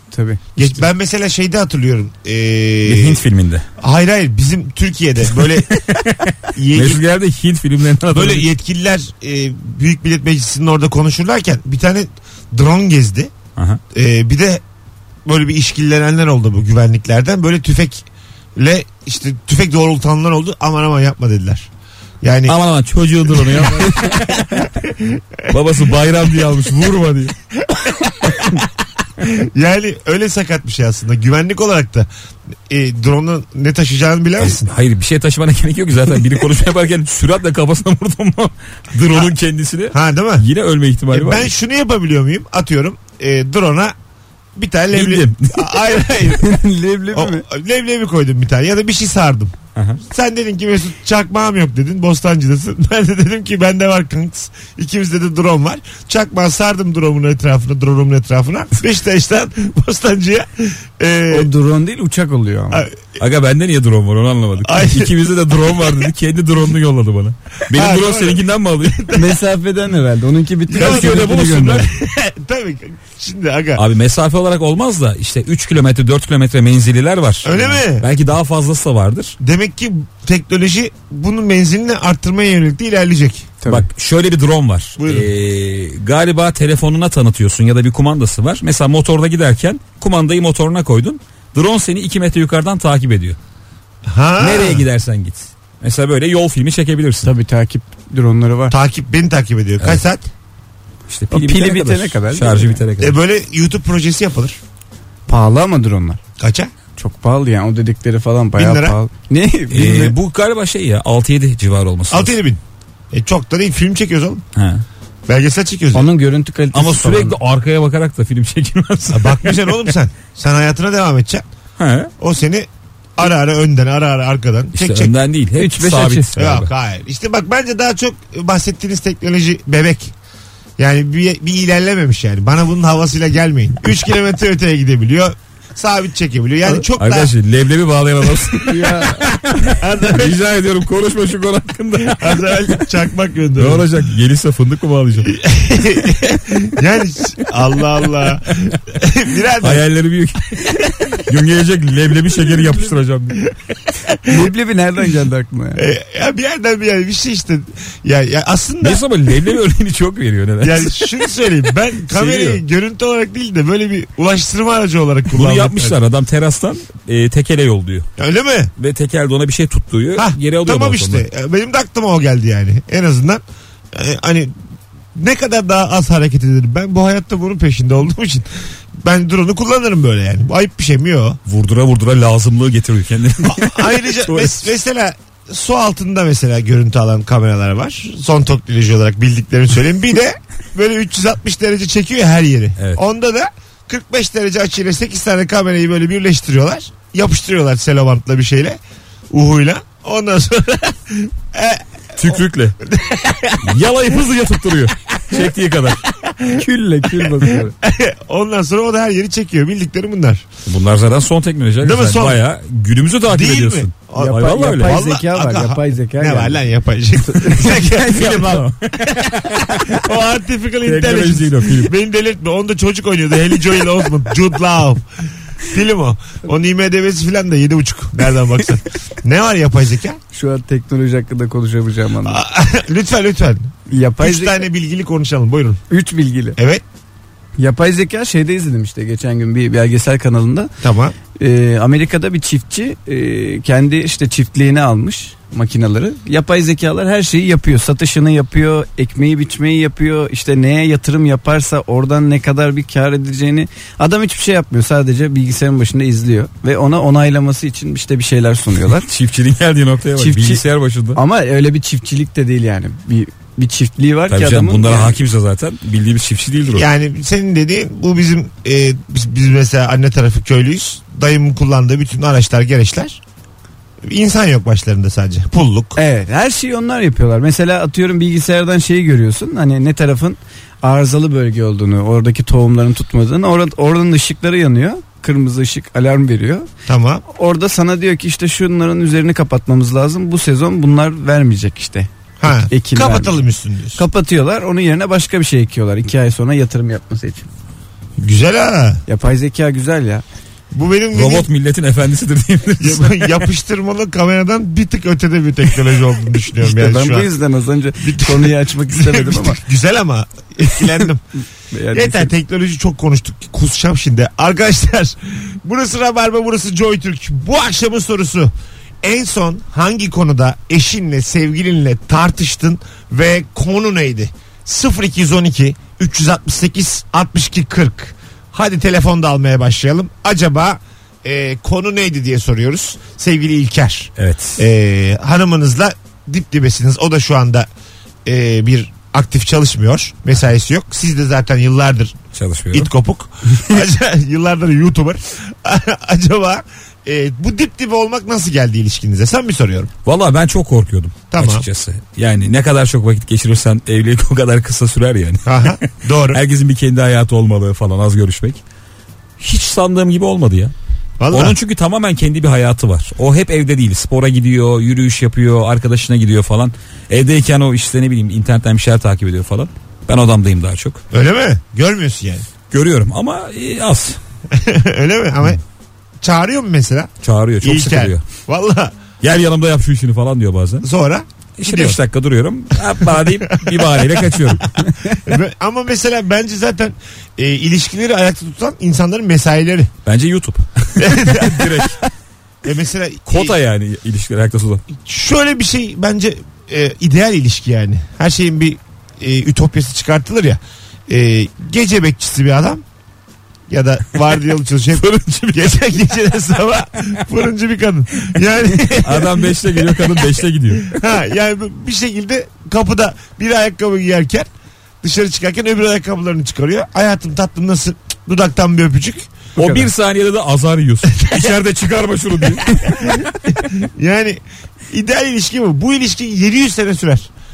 Tabii. Geç, ben mesela şeyde hatırlıyorum. Ee, Bir Hint filminde. hayır hayır bizim Türkiye'de böyle ye- Mesut geldi Hint filmlerinden adam. Ee, böyle yetkililer e, Büyük Millet Meclisi'nin orada konuşurlarken bir tane drone gezdi. Aha. E, bir de böyle bir işkillenenler oldu bu güvenliklerden. Böyle tüfekle işte tüfek doğrultanlar oldu. Aman aman yapma dediler. Yani Aman aman çocuğu drone'u ya. Babası bayram diye almış vurma diye. yani öyle sakat bir şey aslında. Güvenlik olarak da e, drone'u ne taşıyacağını bilemezsin. Hayır bir şey taşımana gerek yok ki zaten. Biri konuşma yaparken süratle kafasına vurdum mu drone'un kendisini. Ha değil mi? Yine ölme ihtimali E, var. ben şunu yapabiliyor muyum? Atıyorum e, drone'a bir tane leblebi. Bildim. hayır hayır. O, Leblebi mi? leblebi koydum bir tane ya da bir şey sardım. Aha. Sen dedin ki Mesut çakmağım yok dedin. Bostancı'dasın. Ben de dedim ki bende var kanks. İkimizde de drone var. Çakmağı sardım drone'un etrafına, drone'un etrafına. Beşiktaş'tan Bostancı'ya. E, O drone değil uçak oluyor ama. Ay, Aga bende niye drone var onu anlamadık. Ay. İkimizde de drone var dedi. Kendi drone'unu yolladı bana. Benim Ha, drone doğru. seninkinden mi alıyor? Mesafeden herhalde. Onunki bitti. Kadıköy'de buluşsunlar. tabii ki. Şimdi aga. Abi mesafe olarak olmaz da işte 3 kilometre 4 kilometre menzililer var. Öyle mi? Belki daha fazlası da vardır. Demek ki teknoloji bunun menzilini arttırmaya yönelik de ilerleyecek. Tabii. Bak şöyle bir drone var. Buyurun. Ee, galiba telefonuna tanıtıyorsun ya da bir kumandası var. Mesela motorda giderken kumandayı motoruna koydun. Drone seni 2 metre yukarıdan takip ediyor. Ha. Nereye gidersen git. Mesela böyle yol filmi çekebilirsin. Tabii takip drone'ları var. Takip beni takip ediyor. Kaç Evet. saat? İşte O pili bitene kadar şarjı değil bitene kadar. E böyle YouTube projesi yapılır. Pahalı ama drone'lar. Kaça? Çok pahalı yani o dedikleri falan bayağı Bin lira. pahalı. Ne? Ee, Bin lira. bu galiba şey ya 6-7 civarı olması. lazım. 6 bin. E çok da değil film çekiyoruz oğlum. Ha. Belgesel çekiyoruz. Onun görüntü kalitesi Ama falan. sürekli arkaya bakarak da film çekilmez. Ha, Bakmayacaksın oğlum sen. Sen hayatına devam edeceksin. Ha. O seni ara ara önden ara ara arkadan İşte çekecek. önden değil. Hep Üç beş sabit. açı. galiba. Yok hayır. İşte bak bence daha çok bahsettiğiniz teknoloji bebek. Yani bir, bir ilerlememiş yani. Bana bunun havasıyla gelmeyin. 3 kilometre öteye gidebiliyor. sabit çekebiliyor. Yani çok da Arkadaşlar leblebi bağlayan adamsın. ya, az evvel- Rica ediyorum konuşma şu konu hakkında. az evvel çakmak ne gönderiyor. olacak? Gelirse fındık mı bağlayacağım? Yani Allah Allah. Birader Hayalleri büyük. Gün gelecek leblebi şekeri yapıştıracağım diye. leblebi nereden geldi aklına ya? e, ya bir yerden bir yer bir şey işte. Ya, ya aslında Neyse ama leblebi örneğini çok veriyor neden? yani şunu söyleyeyim ben kamerayı Seviyor. görüntü olarak değil de böyle bir ulaştırma aracı olarak kullandım. Bunu yapmışlar adam terastan e, tekele yolluyor. Öyle mi? Ve tekel de ona bir şey tuttuğu Hah, geri alıyor. Tamam balkondan. işte. E, Benim de aklıma o geldi yani. En azından e, hani ne kadar daha az hareket ederim. Ben bu hayatta bunun peşinde olduğum için ben drone'u kullanırım böyle yani. Bu ayıp bir şey mi yok? Vurdura vurdura lazımlığı getiriyor kendine. Ayrıca Doğru. mes- mesela su altında mesela görüntü alan kameralar var. Son teknoloji olarak bildiklerini söyleyeyim. Bir de böyle 360 derece çekiyor ya her yeri. Evet. Onda da 45 derece açıyla 8 tane kamerayı böyle birleştiriyorlar. Yapıştırıyorlar selobantla bir şeyle. Uhuyla. Ondan sonra Tükrükle. Yalayıp hızlıca tutturuyor. Çektiği kadar. Külle kül basıyor. ondan sonra o da her yeri çekiyor. Bildikleri bunlar. Bunlar zaten son teknoloji. mi? arkadaşlar. Son. Bayağı günümüzü takip Değil mi? ediyorsun. Yapay- Vay vallahi öyle. yapay- Vallahi- zeka var, yapay zeka Ne yani. var lan yapay zeka. Film al. o artificial Teknoloji değil intelligence. o film. Beni delirtme. Onda çocuk oynuyordu. Haley Joel Osment. Jude Law. Film o. Onun IMDB'si falan da 7.5. Nereden baksan. ne var yapay zeka? Şu an teknoloji hakkında konuşamayacağım anda. lütfen lütfen. Yapay Üç zeka, tane bilgili konuşalım. Buyurun. 3 bilgili. Evet. Yapay zeka şeyde izledim işte geçen gün bir belgesel kanalında. Tamam. Ee, Amerika'da bir çiftçi e, kendi işte çiftliğini almış makinaları. Yapay zekalar her şeyi yapıyor. Satışını yapıyor, ekmeği biçmeyi yapıyor. İşte neye yatırım yaparsa oradan ne kadar bir kar edeceğini. Adam hiçbir şey yapmıyor. Sadece bilgisayarın başında izliyor. Ve ona onaylaması için işte bir şeyler sunuyorlar. Çiftçinin geldiği noktaya bak. Çiftçi- Şey Bilgisayar başında. Ama öyle bir çiftçilik de değil yani. Bir bir çiftliği var Tabii ki canım adamın. bunlara yani- hakimse zaten bildiğimiz çiftçi değildir o. Yani senin dediğin bu bizim e, biz, biz mesela anne tarafı köylüyüz. Dayımın kullandığı bütün araçlar gereçler. İnsan yok başlarında sadece. Pulluk. Evet her şeyi onlar yapıyorlar. Mesela atıyorum bilgisayardan şeyi görüyorsun. Hani ne tarafın arızalı bölge olduğunu, oradaki tohumların tutmadığını. Orada, oradan ışıkları yanıyor. Kırmızı ışık alarm veriyor. Tamam. Orada sana diyor ki işte şunların üzerini kapatmamız lazım. Bu sezon bunlar vermeyecek işte. Ha. Ekin Kapatalım üstünü diyorsun. Kapatıyorlar onun yerine başka bir şey ekiyorlar. iki ay sonra yatırım yapması için. Güzel ha. Yapay zeka güzel ya. Bu benim Robot milletin efendisidir diyebiliriz. dediğim yapıştırmalı kameradan bir tık ötede bir teknoloji olduğunu düşünüyorum İşte yani ben şu bu an. yüzden az önce konuyu açmak istemedim ama. Güzel ama etkilendim. yani Yeter teknoloji çok konuştuk. Kusacağım şimdi. Arkadaşlar burası Rabarba burası Joy Türk. Bu akşamın sorusu. En son hangi konuda eşinle sevgilinle tartıştın ve konu neydi? 0212 368 62 40. Hadi telefonda almaya başlayalım. Acaba e, konu neydi diye soruyoruz. Sevgili İlker Evet. e, hanımınızla dip dibesiniz. O da şu anda e, bir aktif çalışmıyor. Mesaisi yok. Siz de zaten yıllardır Çalışmıyorum. it kopuk. Ac- yıllardır YouTuber. Acaba e, bu dip dibe olmak nasıl geldi ilişkinize? Sen mi soruyorum? Valla ben çok korkuyordum Tamam. açıkçası. Yani ne kadar çok vakit geçirirsen evlilik o kadar kısa sürer yani. Aha, doğru. Herkesin bir kendi hayatı olmalı falan az görüşmek. Hiç sandığım gibi olmadı ya. Vallahi. Onun çünkü tamamen kendi bir hayatı var. O hep evde değil. Spora gidiyor, yürüyüş yapıyor, arkadaşına gidiyor falan. Evdeyken o işte ne bileyim internetten bir şeyler takip ediyor falan. Ben odamdayım daha çok. Öyle mi? Görmüyorsun yani. Görüyorum ama e, az. Öyle mi? Ama çağırıyor mu mesela? Çağırıyor, çok İlker. sıkılıyor. Valla Gel yanımda yap şu işini falan diyor bazen. sonra. İşte Gidiyor. 5 dakika duruyorum. Yapma deyip bir bahaneyle kaçıyorum. Ve- Ama mesela bence zaten e, ilişkileri ayakta tutan insanların mesaileri. Bence YouTube. Direkt. E mesela Kota yani ilişkiler ayakta tutan. şöyle bir şey bence e, ideal ilişki yani. Her şeyin bir e, ütopyası çıkartılır ya. E, gece bekçisi bir adam ya da vardiyalı çalışan fırıncı bir gece geceden sabah fırıncı bir kadın. Yani Adam 5'te geliyor kadın 5'te gidiyor. ha yani bu- bir şekilde kapıda bir ayakkabı giyerken dışarı çıkarken öbür ayakkabılarını çıkarıyor. Hayatım tatlım nasıl Cık, dudaktan bir öpücük. O bir saniyede de azar yiyorsun. İçeride çıkarma şunu diyor. Yani ideal ilişki bu. Bu ilişki 700 sene sürer.